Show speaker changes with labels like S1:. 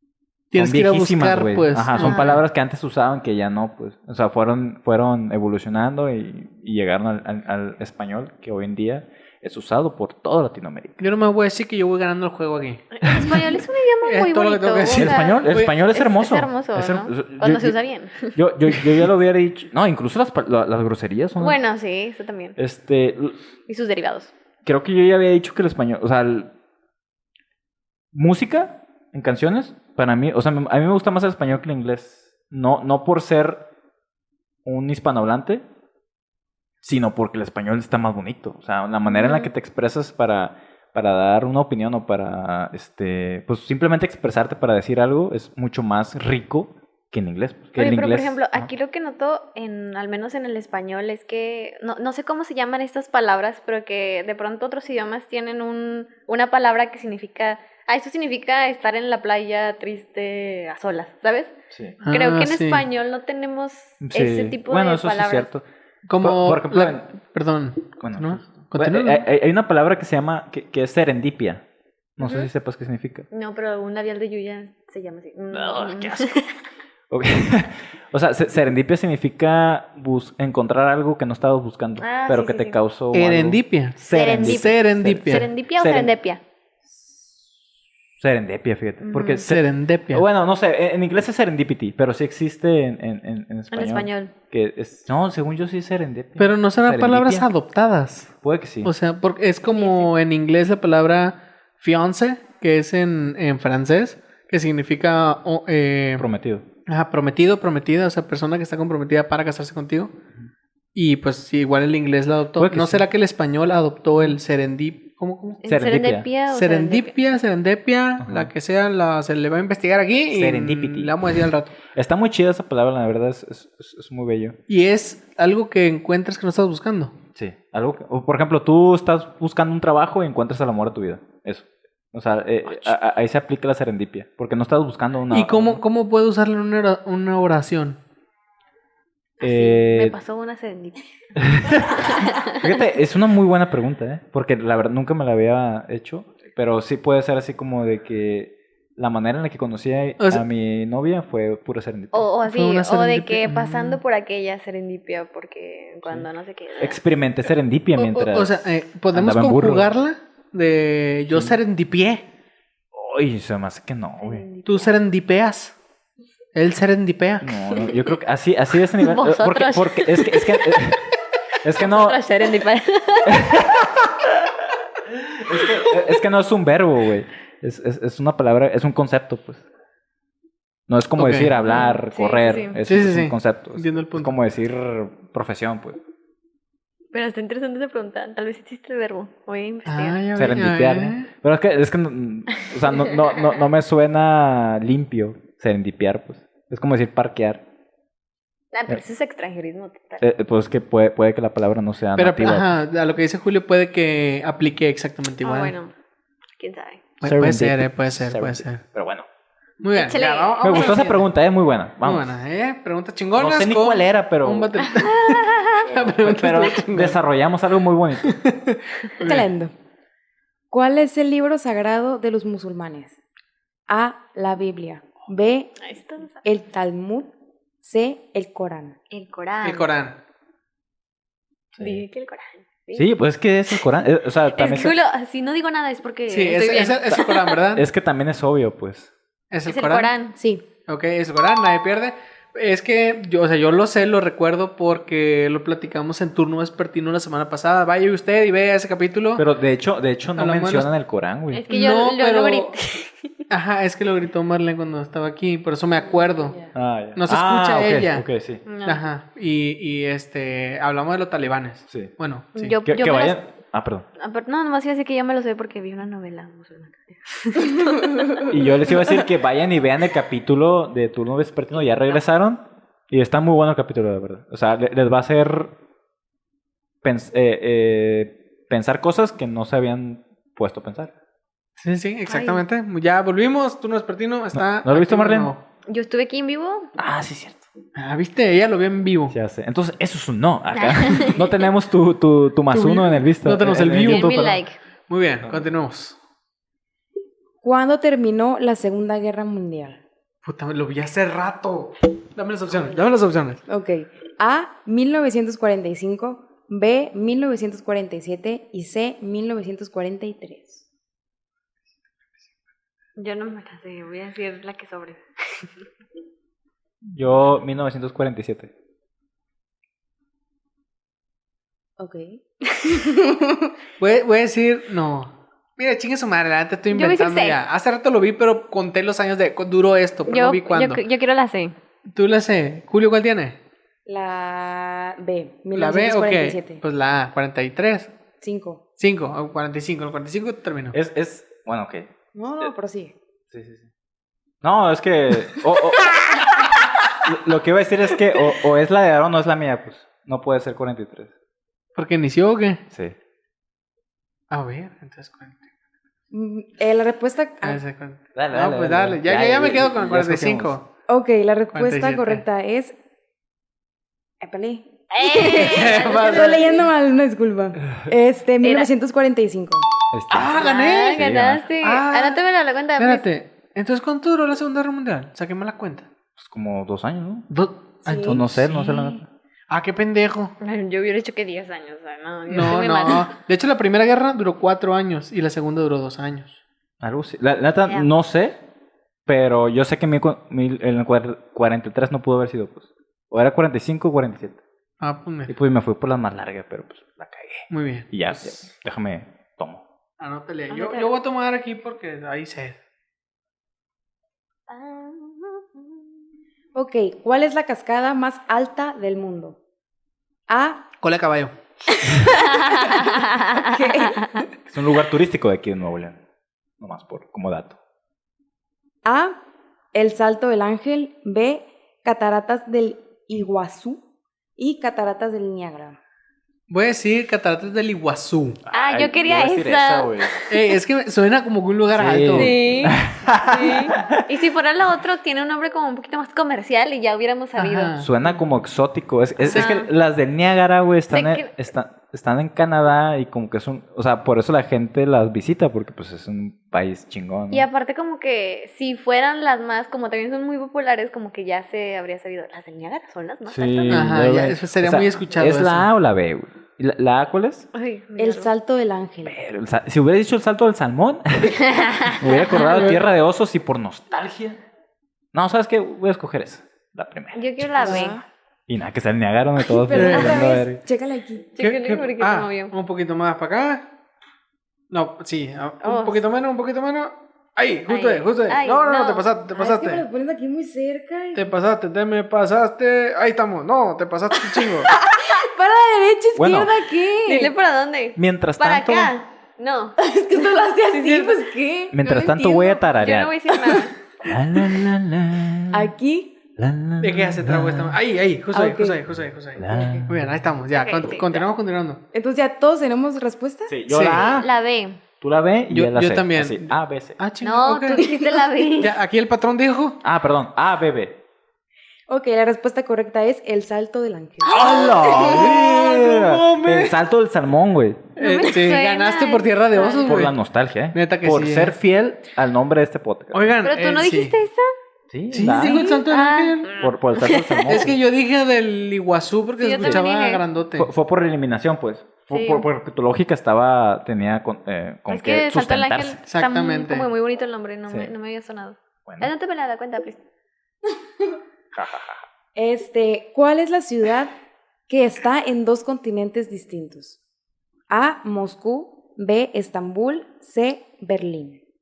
S1: Tienes
S2: son
S1: que ir a
S2: viejísimas,
S1: buscar,
S2: güey.
S1: pues.
S2: Ajá, son
S3: Ah.
S2: palabras que antes usaban que ya no, pues. O sea, fueron, fueron evolucionando y, y llegaron al, al- al español, que hoy en día es usado por toda Latinoamérica.
S1: Yo no me voy a decir que yo voy ganando el juego aquí.
S3: El español es un idioma
S1: Es
S3: muy
S1: todo lo que
S3: bonito.
S1: tengo que decir.
S2: El
S3: o sea,
S2: español, el
S1: Oye,
S2: español es
S3: es-
S2: hermoso.
S3: es hermoso,
S2: Es
S3: ¿no?
S2: hermoso.
S3: Cuando
S2: Yo-
S3: se usa
S2: yo-
S3: bien.
S2: Yo, yo, yo ya lo hubiera dicho. No, incluso las, pa- la- las groserías son.
S3: Bueno, sí, eso también.
S2: Este,
S3: Y sus derivados.
S2: creo que yo ya había dicho que el español, o sea, el- música en canciones, para mí, o sea, me- a mí me gusta más el español que el inglés. No, no por ser un hispanohablante, sino porque el español está más bonito. O sea, la manera en la
S3: Ujú.
S2: que te expresas para, para dar una opinión o para, este, pues simplemente expresarte para decir algo es mucho más rico que en inglés. pues, Que
S3: Oye,
S2: el
S3: pero
S2: inglés
S3: por ejemplo,
S2: ajá.
S3: aquí lo que noto, en, al menos en el español, es que no, no sé cómo se llaman estas palabras, pero que de pronto otros idiomas tienen un, una palabra que significa, ah, eso significa estar en la playa triste a solas, ¿sabes?
S2: Sí.
S3: Creo
S1: Ah,
S3: que en
S1: sí.
S3: español no tenemos ese
S2: Sí.
S3: tipo
S2: bueno,
S3: de
S2: eso sí es
S3: palabras.
S2: cierto.
S1: Como.
S2: Por- por ejemplo,
S1: la-
S2: en-
S1: Perdón.
S2: Bueno,
S1: ¿No?
S2: pues,
S1: Continúa.
S2: eh, eh, hay, una palabra que se llama, que, que es serendipia. No sé
S3: Ujú.
S2: si sepas qué significa.
S3: No, pero un labial de Yuya se llama así. Mm.
S2: Ah, qué asco. Ok. o sea, se- serendipia significa bus- encontrar algo que no estabas buscando,
S3: Ah,
S2: pero
S3: sí,
S2: que
S3: sí,
S2: te
S3: sí.
S2: causó. algo.
S1: Serendipia.
S3: Serendipia.
S1: Serendipia.
S3: ¿Serendipia o
S2: Seren-
S3: serendepia?
S2: Serendipia, fíjate. Porque
S3: Ujú.
S2: se-
S1: Serendipia.
S2: Bueno, no sé, en- en inglés es serendipity, pero sí existe en, en- en- en
S3: En
S2: español.
S3: español.
S2: Que es- no, según yo sí es serendipia.
S1: Pero no serán
S2: Serendipia.
S1: palabras adoptadas.
S2: Puede que sí.
S1: O sea, porque es como en inglés la palabra fiance, que es en, en francés, que significa o- eh,
S2: Prometido.
S1: ajá, prometido, prometida, o sea, persona que está comprometida para casarse contigo. Y pues sí, igual el inglés la adoptó.
S2: Puede que
S1: ¿No
S2: sí.
S1: será que el español adoptó el serendip... ¿Cómo, cómo?
S3: ¿En
S2: Serendipia.
S3: serendipia o serendepia?
S1: Serendipia, serendepia,
S2: Ajá.
S1: la que sea, la, se le va a investigar aquí y
S2: Serendipity.
S1: la vamos a decir al rato.
S2: Está muy chida esa palabra, la verdad, es, es- es- es muy bello.
S1: Y es algo que encuentras que no estás buscando.
S2: Sí. Algo que- o, por ejemplo, tú estás buscando un trabajo y encuentras el amor de tu vida. Eso. O sea, eh, a- a- ahí se aplica la serendipia. Porque no estás buscando una.
S1: Ah, ¿Y cómo, cómo puedo usarlo en una ora- una oración?
S2: Eh,
S3: Me pasó una serendipia.
S2: Fíjate, es una muy buena pregunta, ¿eh? Porque la verdad nunca me la había hecho, pero sí puede ser así como de que la manera en la que conocí a,
S1: O sea- Oh.
S2: a mi novia fue pura serendipia.
S3: O, o así,
S1: Fue una
S3: o de
S1: serendipia.
S3: que pasando
S1: Mm.
S3: por aquella serendipia, porque cuando no sé qué.
S2: Experimenté serendipia
S1: O- o-
S2: mientras...
S1: O, sea, eh, podemos
S2: andaba en burro.
S1: conjugarla de yo serendipié,
S2: Ay, se me hace que no, güey.
S3: serendipia.
S1: tú serendipeas, él serendipea.
S2: No, no, yo creo que así, así de ese nivel... eh, Porque,
S3: Vosotros.
S2: porque es que... Es que, es que no,
S3: Otra serendipia.
S2: es que, e, es que no es un verbo, güey. Es, es, es una palabra, es un concepto, pues. No es como
S1: Ok.
S2: decir hablar,
S3: Sí, sí,
S2: correr.
S3: sí.
S2: Es,
S1: Sí, sí,
S2: es un
S1: sí.
S2: concepto. Es,
S1: Entiendo el
S2: pues, es
S1: punto.
S2: como decir profesión, pues.
S3: Pero está interesante esa pregunta. Tal vez hiciste el verbo. Voy a investigar.
S1: Ah, ya ve,
S2: Serendipear.
S1: ya ve.
S2: ¿no? Pero es que, es que no, o sea, no, no, no, no me suena limpio serendipiar, pues. Es como decir parquear.
S3: Ah, pero eso es extranjerismo total.
S2: Eh, eh, pues es que puede, puede que la palabra no sea
S1: Pero
S2: nativa.
S1: ajá, a lo que dice Julio puede que aplique exactamente
S3: Ah,
S1: igual.
S3: bueno. ¿Quién sabe?
S1: Pu- Puede,
S2: Serendip-
S1: ser, eh, puede ser, puede
S2: serendip-
S1: ser.
S2: Pero bueno.
S1: Muy bien.
S3: Échale.
S1: ya, vamos-
S2: Me
S1: vamos
S2: gustó
S1: a la
S2: esa pregunta, es muy buena.
S1: siguiente. Muy
S2: Vamos.
S1: buena, ¿eh? Preguntas
S2: No
S1: chingonas.
S2: sé ni
S1: con
S2: cuál era, pero,
S1: un bate- La pregunta
S2: pero
S1: estuvo chingona.
S2: desarrollamos algo muy bonito.
S1: Muy bien.
S4: Calendo. ¿Cuál es el libro sagrado de los musulmanes? A. La Biblia. B.
S3: Ahí está.
S4: El Talmud. C. El Corán.
S3: El Corán.
S1: El Corán.
S3: Dije que el Corán.
S2: Sí, pues es que es el Corán. eh, o sea, también
S3: Es
S2: es,
S3: que Julio, si no digo nada es porque
S1: Sí,
S3: estoy
S1: es,
S3: bien.
S1: es- es el Corán, ¿verdad?
S2: es que también es obvio, pues.
S1: Es
S3: Es el Corán.
S4: Sí.
S1: Ok, es Corán, nadie pierde. Es que yo, o sea, yo lo sé, lo recuerdo porque lo platicamos en turno vespertino la semana pasada. Vaya usted y vea ese capítulo.
S2: Pero de hecho, de hecho
S1: Oh. A
S2: no
S1: lo menos-
S2: mencionan el Corán, güey.
S3: Es que yo,
S1: No,
S3: yo
S1: pero-
S3: lo grité.
S1: Ajá, es que lo gritó Marlene cuando estaba aquí, por eso me acuerdo.
S2: Ah, ya.
S1: No se
S2: Ah,
S1: escucha
S2: ok,
S1: ella.
S2: Ok, sí.
S3: No.
S1: Ajá, y, y este, hablamos de los talibanes.
S2: sí.
S1: Bueno, sí.
S3: Yo,
S2: Que,
S3: yo
S2: que
S3: me
S2: vayan.
S3: las-
S2: Ah, perdón.
S3: Ah, pero No, nomás iba a decir que yo me lo sé porque vi una novela musulmana.
S2: Y yo les iba a decir que vayan y vean el capítulo de Turno Vespertino. Ya regresaron. Y está muy bueno el capítulo, de verdad. O sea, le- les va a hacer pens- eh, eh, pensar cosas que no se habían puesto a pensar.
S1: Sí, sí, exactamente. Ya volvimos, turno vespertino, está...
S2: ¿No lo has visto,
S1: activo de
S2: Marlene?
S1: nuevo.
S3: Yo estuve aquí en vivo.
S2: Ah, sí, cierto.
S1: Ah, viste, ella lo vio en vivo.
S2: Ya sé. Entonces, eso es un no. Acá. No tenemos tu, tu, tu más
S1: Tu
S2: uno
S1: vivo.
S2: en el visto.
S1: No tenemos el
S2: En
S1: vivo.
S3: Bien,
S1: Punto
S3: mi
S1: para-
S3: like.
S1: Muy bien, continuamos.
S4: ¿Cuándo terminó la Segunda Guerra Mundial?
S1: Puta, lo vi hace rato. Dame las opciones, dame las opciones.
S4: Ok. A. 1945. B. 1947. Y C. 1943.
S3: Yo no me la sé, voy a decir la que sobre.
S2: Yo, 1947.
S4: Ok.
S1: Voy, voy a decir, no. Mira, chingue su madre, la neta estoy
S3: Yo voy a decir
S1: inventando
S3: seis.
S1: ya. Hace rato lo vi, pero conté los años de cu- duró esto, pero no
S3: Yo,
S1: vi cuándo.
S3: yo, yo quiero la C.
S1: Tú la sé. Julio, ¿cuál tiene?
S4: La B.
S1: ¿La B o qué?
S4: 1947.
S1: Pues la A, 43.
S4: 5.
S1: 5, o 45. El 45 terminó.
S2: Es, es... Bueno, ok.
S4: No, no, pero sí.
S2: Sí, sí, sí. No, es que. o- o- lo- lo que iba a decir es que o, o es la de Aaron o es la mía, pues. No puede ser 43.
S1: ¿Porque inició o qué?
S2: Sí.
S1: A ver, entonces 40.
S4: Mm, eh, la respuesta.
S1: Ah,
S4: ah,
S1: ese 40.
S2: Dale,
S1: no, pues dale. Ya, ya, ya me quedo con el 45.
S4: ok, la respuesta
S1: 47.
S4: correcta es. Epale.
S3: ¡Eh!
S1: pasa?
S4: Estoy leyendo mal, una disculpa. Este, 1945.
S2: Este,
S1: ¡Ah,
S3: Ah,
S1: gané!
S3: ganaste.
S1: Ah.
S3: Ah, no te me la cuenta. pues.
S1: Espérate. Entonces, ¿cuánto duró la Segunda Guerra Mundial? Saqué mala cuenta.
S2: Pues como dos años, ¿no?
S1: Do- Ah,
S2: O
S4: Sí.
S1: entonces-
S2: no sé, no sé la
S1: Sí. Ah, qué pendejo.
S3: Yo hubiera dicho que 10 años. o sea, no, yo
S1: No,
S3: soy muy mala.
S1: no. De hecho, la primera guerra duró cuatro años y la segunda duró dos años.
S2: Algo así. La la neta,
S3: Ya.
S2: no sé, pero yo sé que mil, cu- mil- en el cuar- 43 no pudo haber sido, pues. O era 45 o 47.
S1: Ah, pues
S2: Y
S1: mira.
S2: pues me fui por la más larga, pero pues la cagué.
S1: Muy bien. Ah,
S2: Y ya,
S1: Pues,
S2: ya, déjame, tomo.
S1: Anótale. Yo,
S3: Anótale.
S1: yo voy a tomar aquí porque ahí sé.
S4: Ok, ¿cuál es la cascada más alta del mundo? A.
S1: Cola de caballo.
S2: Es un lugar turístico de aquí en Nuevo León. Nomás por, como dato.
S4: A. El Salto del Ángel. B. Cataratas del Iguazú. Y Cataratas del Niágara.
S1: Voy a decir cataratas del Iguazú.
S3: Ah, yo
S2: Ay,
S3: quería
S2: iba a decir
S3: esa.
S2: güey.
S1: Eh, es que me- suena como que un lugar
S2: Sí.
S1: alto.
S3: Sí, sí. Y si fuera la otra, tiene un nombre como un poquito más comercial y ya hubiéramos sabido.
S1: Ajá.
S2: Suena como exótico. Es, es- es
S3: Ajá.
S2: que las del Niágara, güey, están,
S3: Sé
S2: en-
S3: que-
S2: están, están en Canadá y como que es un... O sea, por eso la gente las visita, porque pues es un país chingón. ¿no?
S3: Y aparte como que si fueran las más, como también son muy populares, como que ya se habría sabido. Las del Niágara son las más
S2: Sí,
S3: altas.
S1: Ajá,
S2: ya,
S1: ya,
S2: güey.
S1: eso sería
S2: O sea,
S1: muy escuchado
S2: ¿Es
S1: eso.
S2: la A o la B, güey? ¿Y ¿La, la A cuál es?
S3: Ay, mira,
S4: El
S3: Ro-
S4: Salto del Ángel.
S2: Pero el sal- si hubiera dicho el salto del salmón, me hubiera acordado de Tierra de Osos y por nostalgia. No, ¿sabes qué? Voy a escoger esa, la primera.
S3: Yo quiero la B.
S4: Ah,
S2: Y nada, que se negaron de todos.
S4: Pero
S2: pero
S4: otra
S2: valiendo
S4: vez,
S2: verga.
S4: chécala aquí.
S1: ¿Qué-
S3: Chéquenle
S1: qué-
S3: porque se
S1: ah,
S3: movió.
S1: un poquito más para acá. No, sí, a- un
S3: Oh.
S1: poquito menos, un poquito menos. Ahí, justo
S3: Ay,
S1: ahí, justo ahí.
S3: ay,
S1: no, no, no,
S3: no.
S1: te pasaste, te
S4: Ah, es que
S1: pasaste.
S4: me lo pones aquí muy cerca. y-
S1: Te pasaste, te me pasaste. Ahí estamos. No, te pasaste un chingo.
S4: Para derecha,
S2: Bueno.
S4: izquierda, ¿qué?
S3: Dile para dónde.
S2: Mientras
S3: Para
S2: tanto,
S3: acá. No.
S4: Es que tú lo haces así,
S3: cierto.
S4: pues qué.
S2: mientras
S4: No lo
S2: tanto voy a
S3: Yo
S4: entiendo.
S2: tararear.
S3: no voy a decir nada.
S2: La, la, la, la.
S4: Aquí.
S2: La, la,
S1: ¿De qué
S2: la,
S1: hace trago
S2: la.
S1: esta? Ahí, ahí, justo
S4: Ah,
S1: ahí,
S4: ok.
S1: justo ahí, justo ahí, justo ahí.
S2: La.
S1: Muy bien, ahí estamos. Ya,
S3: Ok,
S1: cont-
S3: sí,
S1: continuamos, continuando.
S4: Entonces ya todos tenemos respuesta.
S2: Sí, yo
S1: Sí.
S2: la A,
S3: La B.
S2: tú la B y
S1: Yo-
S2: él la
S1: yo
S2: C,
S1: también.
S2: así, A, B, C.
S1: Ah, chingo,
S3: No,
S1: ok.
S3: tú dijiste la B.
S1: Ya, aquí el patrón dijo.
S2: Ah, perdón, A, B, B.
S4: Ok, la respuesta correcta es el salto del ángel.
S1: ¡Ah, no
S2: ¡Hala!
S1: mames!
S2: El salto del salmón, güey.
S3: No me
S1: Eh, sí,
S3: suena
S1: ganaste
S3: el
S1: por tierra de
S3: patrón.
S1: osos,
S2: Por
S1: güey.
S2: la nostalgia, ¿eh?
S1: Neta que
S2: Por
S1: sí,
S2: ser
S1: ¿eh?
S2: fiel al nombre de este podcast.
S1: Oigan,
S3: Pero tú
S1: eh,
S3: no
S1: sí.
S3: dijiste esa.
S2: Sí,
S1: Sí,
S2: la-
S1: digo el santo del
S3: Ah.
S1: ángel.
S2: por, por el salto del salmón.
S1: Es que yo dije del Iguazú porque
S3: Sí, yo también
S1: escuchaba
S3: dije.
S1: grandote.
S2: Fue, fue por eliminación, pues. Fue
S3: Sí.
S2: por- porque tu lógica estaba, tenía con, eh, con
S3: es
S2: que,
S3: que Salto el
S2: sustentarse.
S3: Ángel está muy-
S1: Exactamente.
S3: como muy bonito el nombre, no,
S2: Sí.
S3: me, no me había sonado.
S2: Bueno,
S3: Ah, no te me la da cuenta, please.
S2: ja, ja, ja.
S4: Este, ¿cuál es la ciudad que está en dos continentes distintos? A, Moscú, B, Estambul, C, Berlín.